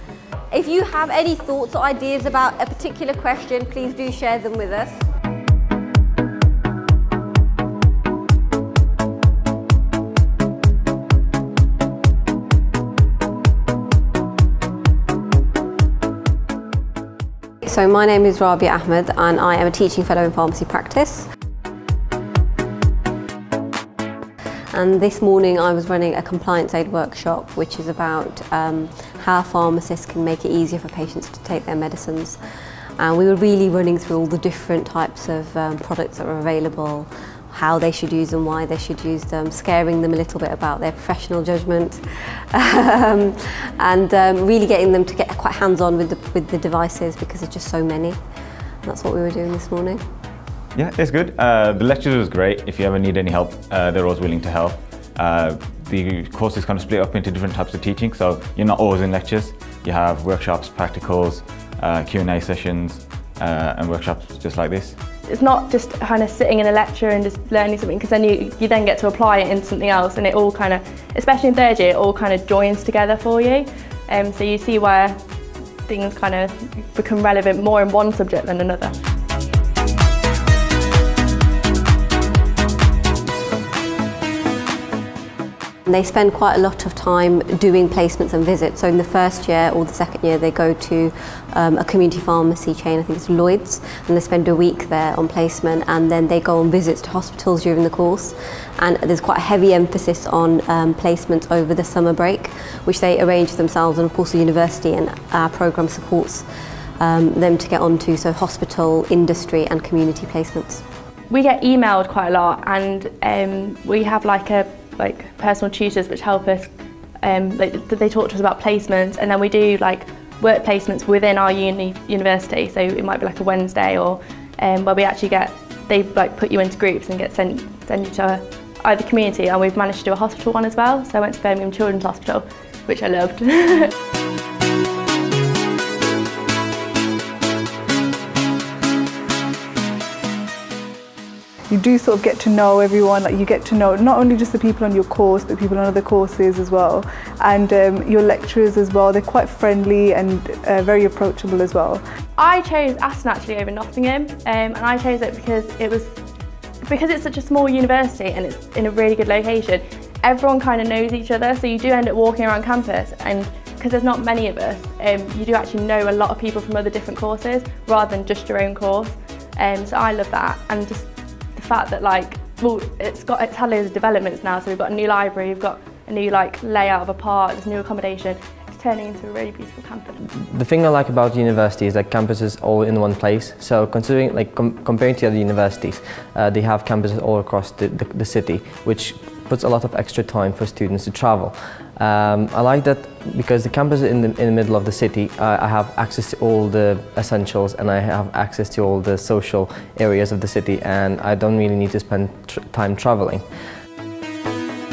If you have any thoughts or ideas about a particular question, please do share them with us. So my name is Rabia Ahmed and I am a teaching fellow in pharmacy practice. And this morning I was running a compliance aid workshop which is about um, how pharmacists can make it easier for patients to take their medicines. And we were really running through all the different types of um, products that are available, how they should use them, why they should use them, scaring them a little bit about their professional judgment, um, and um, really getting them to get quite hands-on with the, with the devices because there's just so many. That's what we were doing this morning. Yeah, it's good. Uh, the lectures was great. If you ever need any help, uh, they're always willing to help. Uh, the course is kind of split up into different types of teaching, so you're not always in lectures. You have workshops, practicals, uh, Q&A sessions, uh, and workshops just like this. It's not just kind of sitting in a lecture and just learning something because then you, you then get to apply it into something else and it all kind of, especially in third year, it all kind of joins together for you. Um, so you see where things kind of become relevant more in one subject than another. They spend quite a lot of time doing placements and visits. So in the first year or the second year, they go to um, a community pharmacy chain, I think it's Lloyd's, and they spend a week there on placement and then they go on visits to hospitals during the course. And there's quite a heavy emphasis on um, placements over the summer break, which they arrange themselves. And of course, the university and our programme supports um, them to get onto, so hospital, industry and community placements. We get emailed quite a lot and um, we have like a like personal tutors which help us um, like, they talk to us about placements and then we do like work placements within our uni university so it might be like a Wednesday or um, where we actually get they like put you into groups and get sent send you to either community and we've managed to do a hospital one as well so I went to Birmingham Children's Hospital which I loved. you do sort of get to know everyone, like you get to know not only just the people on your course, but people on other courses as well. And um, your lecturers as well, they're quite friendly and uh, very approachable as well. I chose Aston actually over Nottingham, um, and I chose it because it was because it's such a small university and it's in a really good location, everyone kind of knows each other, so you do end up walking around campus and because there's not many of us, um, you do actually know a lot of people from other different courses rather than just your own course. Um, so I love that and just fact that like, well, it's got it's had loads of developments now. So we've got a new library, we've got a new like layout of a park, there's new accommodation. It's turning into a really beautiful campus. The thing I like about the university is that campus is all in one place. So considering like com comparing to other universities, uh, they have campuses all across the, the, the city, which puts a lot of extra time for students to travel. Um, I like that because the campus is in the, in the middle of the city, uh, I have access to all the essentials and I have access to all the social areas of the city and I don't really need to spend tr time traveling.